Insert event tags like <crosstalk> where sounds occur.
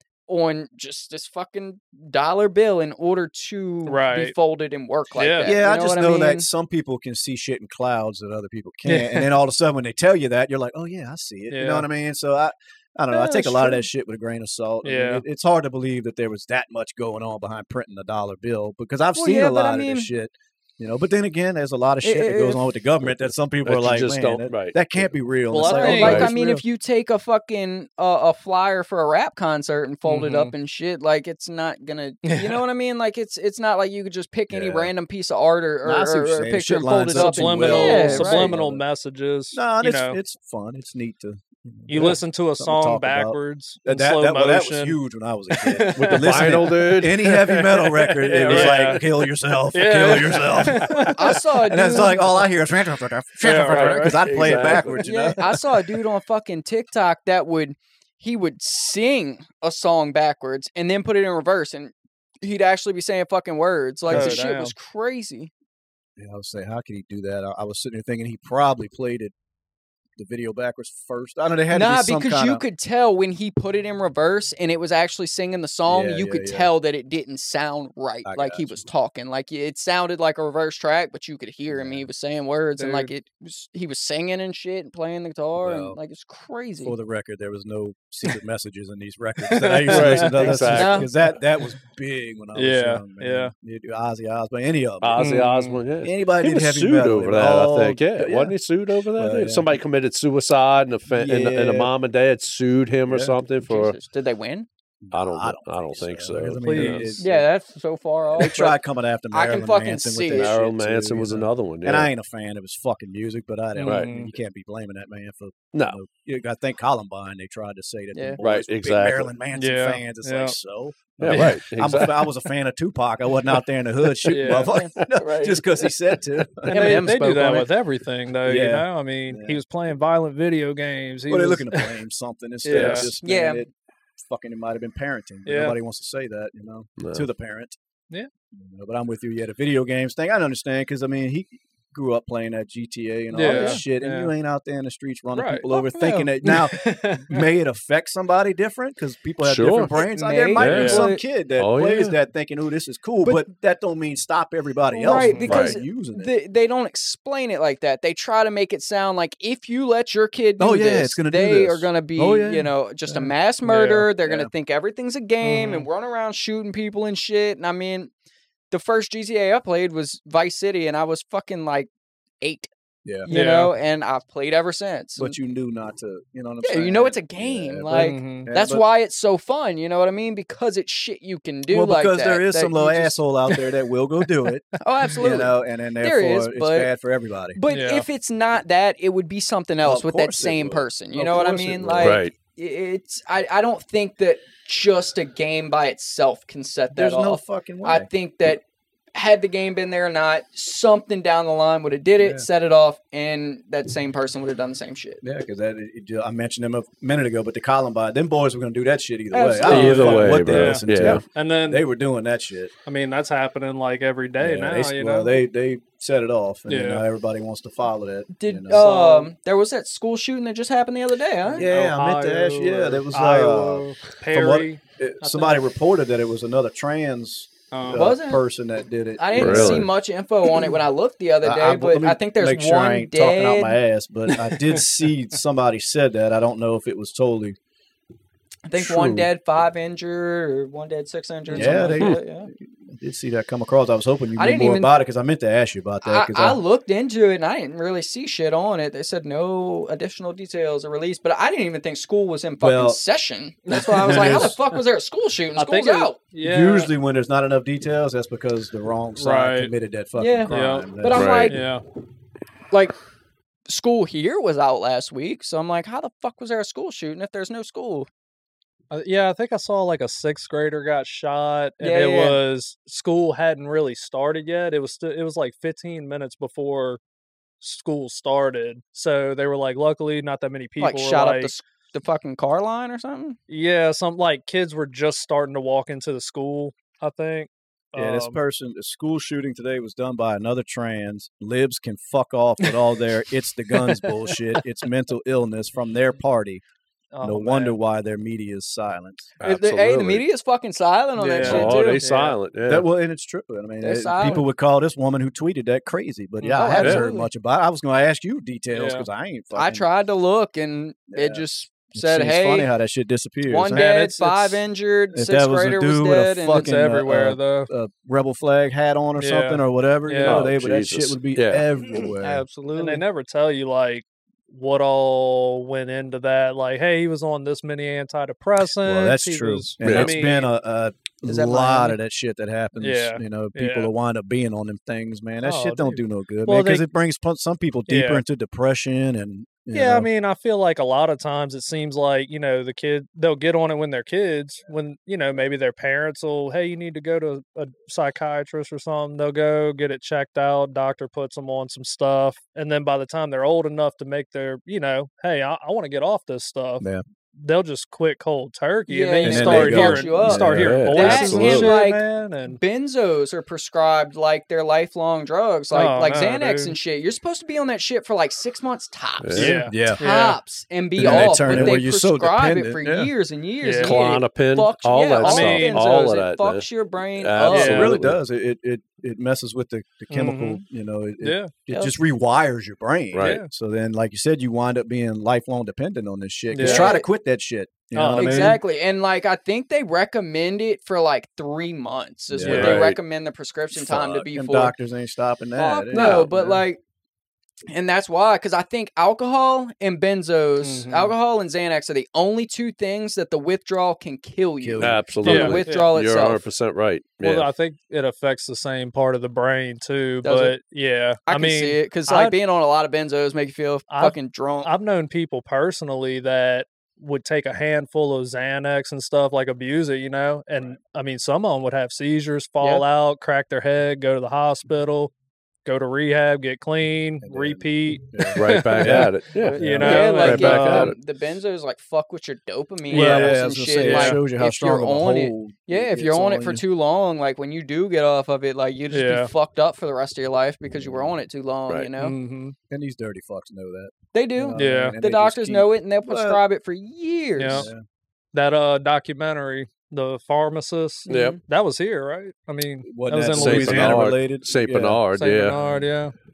on just this fucking dollar bill in order to be Right. folded and work like Yeah. that. Yeah, You I just what know mean? that some people can see shit in clouds that other people Yeah. can't, and then all of a sudden when they tell you that, you're like, "Oh yeah, I see it." You know Yeah. what I mean? So I, I don't know. Yeah, I take that's a lot of true. that shit with a grain of salt. I mean, Yeah. it- it's hard to believe that there was that much going on behind printing a dollar bill because I've Well, seen yeah, a but I lot of mean- this shit. You know, but then again, there's a lot of shit that goes on with the government that some people That are you like, just "Man, don't- that, right. that can't be real." And Well, it's I like, think- "Oh, like no, I it's mean, real." if you take a fucking uh, a flyer for a rap concert and fold it Mm-hmm. up and shit, like it's not <laughs> gonna, you know what I mean? Like it's it's not like you could just pick any Yeah. random piece of art or, or, Nah, I see what or, you're or saying. picture Shit and fold lines up it up too and subliminal well. yeah, right. subliminal messages. no, you it's, know, it's fun. It's neat to. you yeah. listen to a something to song talk about. backwards in That, that, slow that, well, that was <laughs> motion. huge when I was a kid. with <laughs> the Listening- vinyl, dude. Any heavy metal <laughs> record, it Yeah, was right. like kill yourself, Yeah. kill yourself. <laughs> I saw a and that's dude. like <laughs> all I hear <laughs> is because <laughs> right, I'd play it exactly. backwards, you know. yeah, I saw a dude on fucking TikTok that would he would sing a song backwards and then put it in reverse and he'd actually be saying fucking words. Like Oh, the shit damn. was crazy. Yeah, I was saying, how could he do that? I, I was sitting there thinking he probably played it, the video backwards first. I know they had nah, to be some because kind you of, could tell when he put it in reverse and it was actually singing the song, Yeah, you yeah, could yeah. tell that it didn't sound right. I like he gotcha. was talking, like it sounded like a reverse track, but you could hear him. He was saying words and like it was he was singing and shit and playing the guitar Well, and like it's crazy. for the record, there was no secret messages in these records. That <laughs> I used to Right, listen to because exactly. that that was big when I was Yeah, young. Man. Yeah, Ozzy Osbourne, any of them. Ozzy Mm. Osbourne, yeah. hmm, Anybody He did was heavy sued metal, over they were that, all- I think. Yeah. wasn't he sued over that? Well, I think yeah. Somebody committed suicide, and, a fa- and, and a Yeah. mom and dad sued him or Yeah. something for. Jesus. Did they win? I don't. I I don't, think so. Because, I mean, Please. it's- Yeah, that's so far off. They <laughs> but- tried coming after I Marilyn can fucking Manson see with it. that Marilyn shit, too, Manson you was know. another one. Yeah. And I ain't a fan of his fucking music, but I don't. Right. You can't be blaming that man for. No. You know, I think Columbine they tried to say that. them Yeah. boys Right, were big exactly. Marilyn Manson Yeah, fans. It's yeah. like so. yeah, Yeah. right. I'm a, exactly. I was a fan of Tupac. I wasn't out there in the hood shooting Yeah. motherfuckers No, Right. just because he said to. Yeah, And they, Eminem they spoke do that on it. with everything, though. You Yeah. know, I mean, Yeah. he was playing violent video games. He Well, they're was- looking to blame something instead Yeah. of just Yeah. yeah. It, fucking it might have been parenting. But Yeah. Nobody wants to say that, you know. No. to the parent. Yeah. You know, but I'm with you. Yeah, the video games thing, I don't understand because I mean he grew up playing that GTA and all Yeah, this shit, and yeah. you ain't out there in the streets running Right. people over Fuck thinking no. that <laughs> now. <laughs> <laughs> May it affect somebody different because people have Sure. different brains. Like, there May, might yeah. be some but- kid that Oh, plays yeah. that thinking, "Oh, this is cool," but, But- that don't mean stop everybody else Right, from because fucking using it. they, they don't explain it like that. They try to make it sound like if you let your kid do Oh, yeah, this, it's gonna do they are this. going to be, Oh, yeah. you know, just a Yeah. mass murder. They're going Yeah. Mm-hmm. to think everything's a game and run around shooting people and shit. And I mean, the first GTA I played was Vice City, and I was fucking like eight, yeah, you Yeah. know, and I've played ever since. but And- you knew not to. You know what I'm yeah, saying? you know it's a Yeah, game. but- like Mhm. yeah, that's but- why it's so fun. You know what I mean? Because it's shit you can do. Well, like because there that, is that some you little just- asshole out there that will go do it. <laughs> Oh, absolutely. <laughs> You know, and then There therefore is, it's but- bad for everybody. But Yeah. if it's not that, it would be something Well, else of with that course it same would. person. You Of know what I course it mean? would. Like right. it's I, I don't think that just a game by itself can set that There's no off. fucking way. I think that had the game been there or not, something down the line would have did it, Yeah. set it off, and that same person would have done the same shit. Yeah, because that it- it- I mentioned them a minute ago, but the Columbine, them boys were going to do that shit either way. I don't Absolutely. give a Either fuck way, what they bro. listened Yeah. to, And then they were doing that shit. I mean, that's happening like every day Yeah, now. they, you well, know, they they set it off, and you Yeah. know, everybody wants to follow that. you Did know. um there was that school shooting that just happened the other day, huh? yeah, I meant to ask. Ohio Yeah, or there was uh, Iowa, from what- Perry. it- somebody reported that it was another trans uh, um, Was it? person that did it. I didn't see Really? much info on it when I looked the other day, I- I- let but me I think there's make sure one I ain't talking out dead. my ass, but I <laughs> did see somebody said that. I don't know if it was totally I think one True. dead, five injured, or one dead, six injured. Yeah, something like they- that, yeah. did see that come across. I was hoping you I knew didn't more even- about it because I meant to ask you about that. I, 'cause I I- looked into it and I didn't really see shit on it. They said no additional details are released, but I didn't even think school was in fucking Well- session. That's why I <laughs> was like, how the Yes. fuck was there a school shooting? I School's think it- out. yeah. Usually, when there's not enough details, that's because the wrong side Right. committed that fucking Yeah. crime. But I'm like, Right. yeah, like school here was out last week, so I'm like, how the fuck was there a school shooting if there's no school? Uh, yeah. I think I saw like a sixth grader got shot, and Yeah, it yeah, yeah. was school hadn't really started yet. It was still it was like 15 minutes before school started, so they were like, luckily, not that many people like were, shot up like- the s- the fucking car line or something. Yeah, some like kids were just starting to walk into the school. I think. Yeah, this Um, person, the school shooting today was done by another trans. Libs can fuck off with all their it's the guns bullshit. It's mental illness from their party. oh, no man. wonder why their media is silent. If the- hey, the Absolutely. media is fucking silent on that Yeah. shit Oh, too. they silent. Yeah. That, well, and it's true. I mean, They're it- silent. people would call this woman who tweeted that crazy, but yeah, Oh, I haven't heard absolutely. much about it. I was going to ask you details Yeah. because I ain't fucking. I tried to look and Yeah. it just It said, seems "Hey, funny how that shit disappears. one huh? Man, dead, it's- five it's- injured, if that sixth was a grader was dude with a dead." and fucking it's fucking, uh, everywhere uh, though. a rebel flag hat on or Yeah. something or whatever. You Yeah. know, Oh, they, but that Jesus. shit would be Yeah. everywhere. And Absolutely. they never tell you like what all went into that. Like, hey, he was on this many antidepressants. Well, that's he true. was- and I that's mean, been a, a Is that lot Miami? of that shit that happens. Yeah, You know, people yeah. will wind up being on them things, man. That Oh, shit don't dude. do no good, Well, man, because they- it brings pl- some people deeper Yeah. into depression and. you yeah, I know, mean, I feel like a lot of times it seems like you know the kid they'll get on it when they're kids. When you know maybe their parents will, hey, you need to go to a psychiatrist or something. They'll go get it checked out. Doctor puts them on some stuff, and then by the time they're old enough to make their, you know, hey, I, I want to get off this stuff. Yeah. They'll just quit cold turkey, Yeah, and then you and then start they go- hearing, You you, up. start hearing Yeah, voices absolutely. and shit, Like, man, and benzos are prescribed like they're lifelong drugs, like Oh, like no, Xanax dude. and shit. You're supposed to be on that shit for like six months tops. Yeah. yeah, yeah. Yeah. Tops and be And then they off, turn but it they where you're so prescribe it dependent, for yeah. years and years. Yeah. And years. It Klonopin, fucks- all yeah, that all stuff, I mean- all benzos, of it that. fucks man. your brain Yeah, it up. really Absolutely. does. It it it, it messes with the, the chemical, you know, it, it, Mm-hmm. yeah. it Yep. just rewires your brain. Right. Yeah. So then like you said, you wind up being lifelong dependent on this shit. 'Cause Yeah. try to quit that shit. You know Oh, what Exactly. And like I think they recommend it for like three months is what Yeah. they Right. recommend the prescription I mean? time to Fuck, be them for. doctors ain't stopping that. Fuck Yeah, no, but man. like, and that's why, because I think alcohol and benzos, Mm-hmm. Mhm. alcohol and Xanax are the only two things that the withdrawal can kill you Kill you. from Absolutely. the withdrawal You're itself. 100% right. Yeah. Well, I think it affects the same part of the brain too. Does but it? yeah, I, I, can mean, see it because like I'd- being on a lot of benzos make you feel I've- fucking drunk. I've known people personally that would take a handful of Xanax and stuff, like abuse it, you know. And I mean, some of them would have seizures, fall out, crack their head, go to the hospital, go to rehab, get clean, then- repeat. Yeah. right back Yeah. at it. Yeah. You know, yeah, and, like right back uh, at um, it. the benzos like fuck with your <laughs> dopamine Yeah, levels I and was gonna shit. say, it like, shows you how if strong you're of a on it, hold yeah, if gets you're on it for you. too long, like when you do get off of it, like you just Yeah. be fucked up for the rest of your life because you were on it too long. Right. You know, Mhm. and these dirty fucks know that. they do. you know what I Yeah. mean? And the they just doctors keep- know it and they'll Well- prescribe it for years. Yeah. Yeah. That uh documentary, the pharmacist, Yep. that was here, right? I mean, Wasn't that was in that Saint Louisiana Bernard. related? St. Yeah. Bernard. Saint yeah. Bernard, yeah,